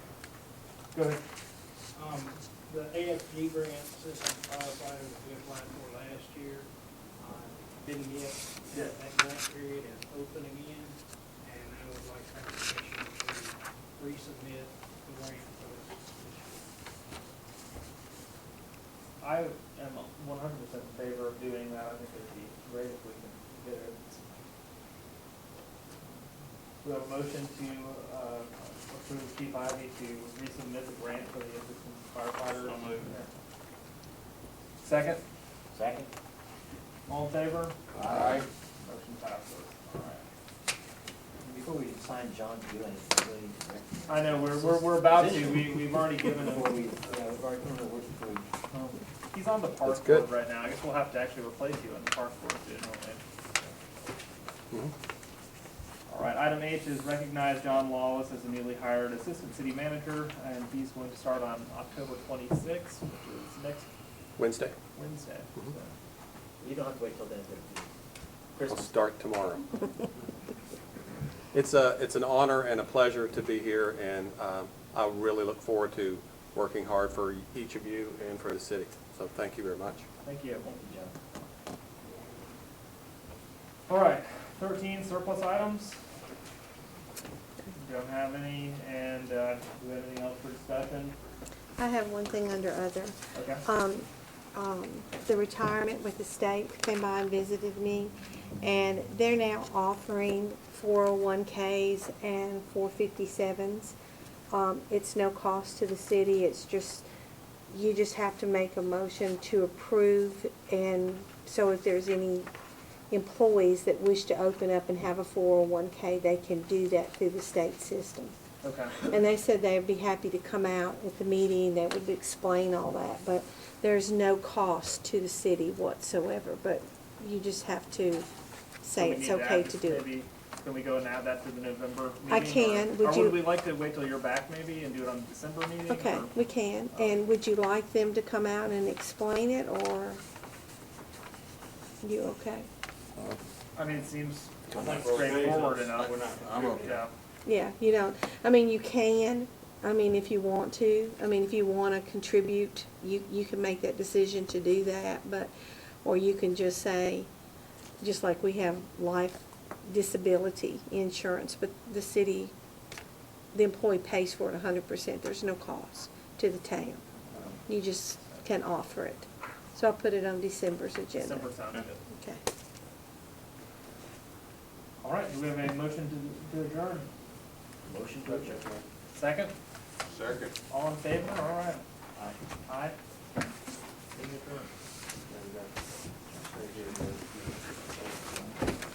Go ahead. Um, the AFG grant system qualifier that we applied for last year, uh, didn't get, that that grant period is open again, and I would like our commission to resubmit the grant for this this year. I am one hundred percent in favor of doing that, I think it'd be great if we can get it. We have a motion to, uh, approve Chief Ivy to resubmit the grant for the assistant firefighter. So moved. Second, Second? all in favor? Aye. Motion passes. All right. Before we sign John to do anything, we need to recognize. I know, we're, we're, we're about to, we, we've already given Before we, him, yeah, we've already given the word before we. he's on the That's park good. board right now, I guess we'll have to actually replace you on the park board soon, won't we? All right, item H is recognize John Lawless as the newly hired assistant city manager, and he's going to start on October twenty-sixth, which is next Wednesday. Wednesday. so. You don't have to wait till then, but I'll start tomorrow. It's a, it's an honor and a pleasure to be here, and um, I really look forward to working hard for each of you and for the city. So thank you very much. Thank you. All right, thirteen surplus items. Don't have any, and, uh, do we have anything else for discussion? I have one thing under other. Okay. Um, um, the retirement with the state came by and visited me, and they're now offering four oh one Ks and four fifty-sevens. Um, it's no cost to the city, it's just, you just have to make a motion to approve, and so if there's any employees that wish to open up and have a four oh one K, they can do that through the state system. Okay, And they said they'd be happy to come out at the meeting, they would explain all that, but there's no cost to the city whatsoever, but you just have to So say we it's need to okay add- to do it. maybe- Can we go and add that to the November meeting? I or- can. Would Or you- would we like to wait till you're back maybe and do it on the December meeting? Okay, or- we can, and would you like them to come out and explain it, or you okay? I mean, it seems I think we're okay. straightforward enough. I'm Yeah, Yeah, you don't, I mean, you can, I mean, if you want to, I mean, if you wanna contribute, you, you can make that decision to do that, but, or you can just say, just like we have life disability insurance, but the city, the employee pays for it hundred percent, there's no cost to the town. You just can offer it. So I'll put it on December's agenda. December sounded good. Okay. All right, do we have a motion to to adjourn? Motion to adjourn. Second? Second. All in favor? All right. Aye. Aye.